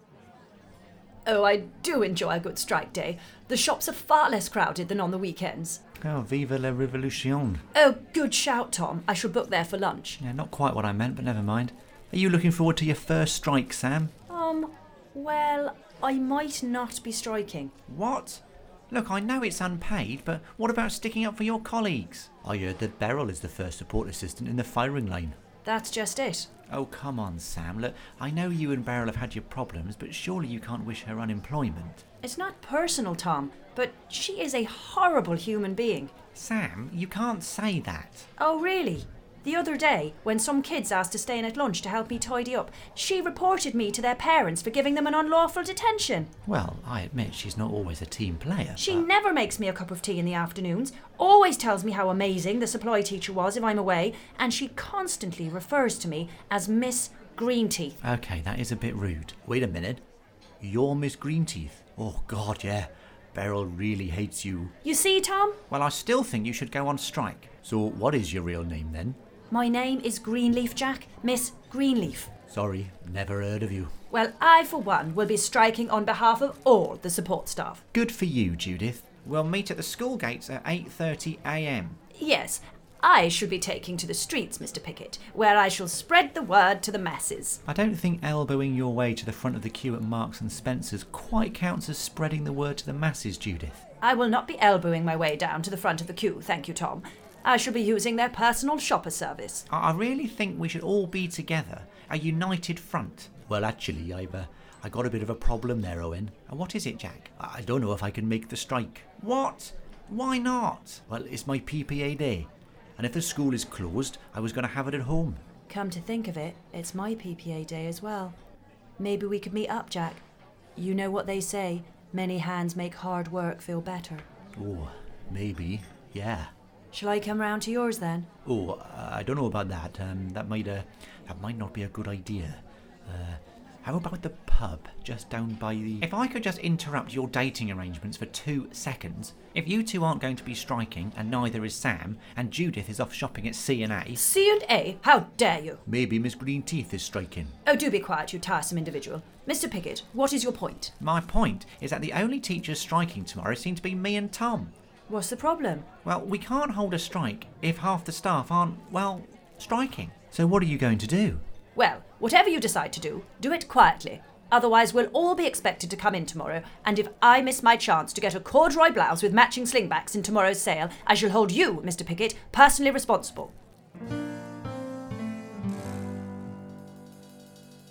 Oh, I do enjoy a good strike day. The shops are far less crowded than on the weekends. Oh, vive la revolution. Oh, good shout, Tom. I shall book there for lunch. Yeah, not quite what I meant, but never mind. Are you looking forward to your first strike, Sam? Um, well, I might not be striking. What? Look, I know it's unpaid, but what about sticking up for your colleagues? I heard that Beryl is the first support assistant in the firing lane. That's just it. Oh, come on, Sam. Look, I know you and Beryl have had your problems, but surely you can't wish her unemployment. It's not personal, Tom, but she is a horrible human being. Sam, you can't say that. Oh, really? The other day, when some kids asked to stay in at lunch to help me tidy up, she reported me to their parents for giving them an unlawful detention. Well, I admit she's not always a team player. She but- never makes me a cup of tea in the afternoons, always tells me how amazing the supply teacher was if I'm away, and she constantly refers to me as Miss Greenteeth. Okay, that is a bit rude. Wait a minute. You're Miss Greenteeth. Oh, God, yeah. Beryl really hates you. You see, Tom? Well, I still think you should go on strike. So, what is your real name then? My name is Greenleaf Jack, Miss Greenleaf. Sorry, never heard of you. Well, I, for one, will be striking on behalf of all the support staff. Good for you, Judith. We'll meet at the school gates at 8:30 a.m. Yes, I should be taking to the streets, Mr. Pickett, where I shall spread the word to the masses. I don't think elbowing your way to the front of the queue at Marks and Spencer's quite counts as spreading the word to the masses, Judith. I will not be elbowing my way down to the front of the queue, thank you, Tom. I shall be using their personal shopper service. I I really think we should all be together, a united front. Well, actually, I've uh, I got a bit of a problem there, Owen. Uh, What is it, Jack? I I don't know if I can make the strike. What? Why not? Well, it's my PPA day, and if the school is closed, I was going to have it at home. Come to think of it, it's my PPA day as well. Maybe we could meet up, Jack. You know what they say many hands make hard work feel better. Oh, maybe. Yeah. Shall I come round to yours then? Oh, uh, I don't know about that. Um, that might uh, that might not be a good idea. Uh, how about the pub just down by the? If I could just interrupt your dating arrangements for two seconds, if you two aren't going to be striking, and neither is Sam, and Judith is off shopping at C and A, C and A, how dare you! maybe Miss Greenteeth is striking. Oh, do be quiet, you tiresome individual. Mr. Pickett, what is your point? My point is that the only teachers striking tomorrow seem to be me and Tom. What's the problem? Well, we can't hold a strike if half the staff aren't well striking. So what are you going to do? Well, whatever you decide to do, do it quietly. Otherwise, we'll all be expected to come in tomorrow, and if I miss my chance to get a corduroy blouse with matching slingbacks in tomorrow's sale, I shall hold you, Mr. Pickett, personally responsible.